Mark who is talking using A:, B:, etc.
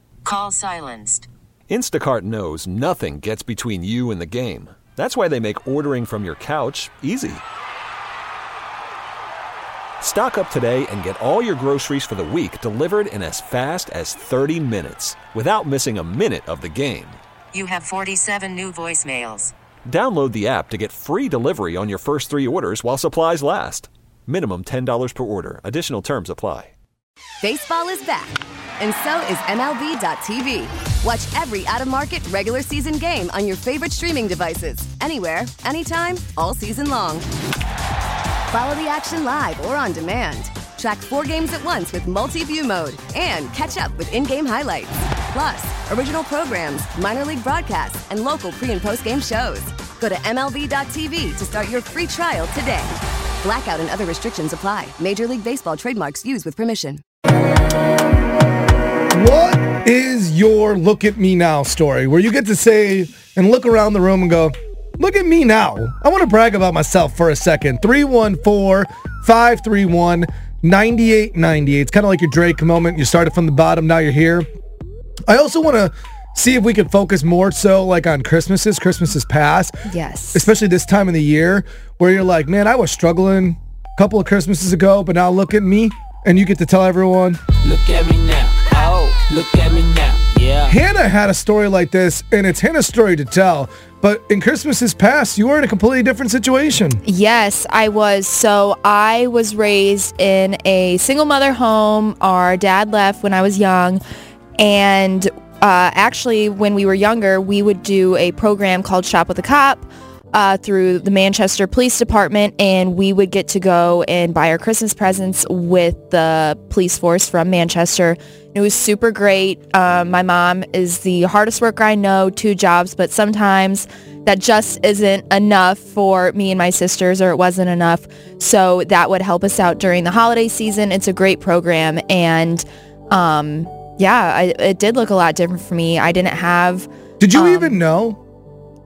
A: Call silenced.
B: Instacart knows nothing gets between you and the game. That's why they make ordering from your couch easy. Stock up today and get all your groceries for the week delivered in as fast as 30 minutes without missing a minute of the game.
A: You have 47 new voicemails.
B: Download the app to get free delivery on your first three orders while supplies last. Minimum $10 per order. Additional terms apply.
C: Baseball is back, and so is MLB.tv. Watch every out of market regular season game on your favorite streaming devices, anywhere, anytime, all season long. Follow the action live or on demand. Track four games at once with multi view mode and catch up with in game highlights. Plus, original programs, minor league broadcasts, and local pre and post game shows. Go to MLB.tv to start your free trial today. Blackout and other restrictions apply. Major League Baseball trademarks used with permission.
D: What is your look at me now story where you get to say and look around the room and go, look at me now? I want to brag about myself for a second. 314 531 9898. It's kind of like your Drake moment. You started from the bottom, now you're here. I also want to see if we could focus more so like on Christmases, Christmases past.
E: Yes.
D: Especially this time of the year where you're like, man, I was struggling a couple of Christmases ago, but now look at me. And you get to tell everyone.
F: Look at me now. Oh, look at me now. Yeah.
D: Hannah had a story like this, and it's Hannah's story to tell. But in Christmases past, you were in a completely different situation.
E: Yes, I was. So I was raised in a single mother home. Our dad left when I was young. And uh, actually, when we were younger, we would do a program called Shop with a Cop uh, through the Manchester Police Department, and we would get to go and buy our Christmas presents with the police force from Manchester. It was super great. Um, my mom is the hardest worker I know, two jobs, but sometimes that just isn't enough for me and my sisters, or it wasn't enough. So that would help us out during the holiday season. It's a great program, and um, yeah, I, it did look a lot different for me. I didn't have.
D: Did you
E: um,
D: even know?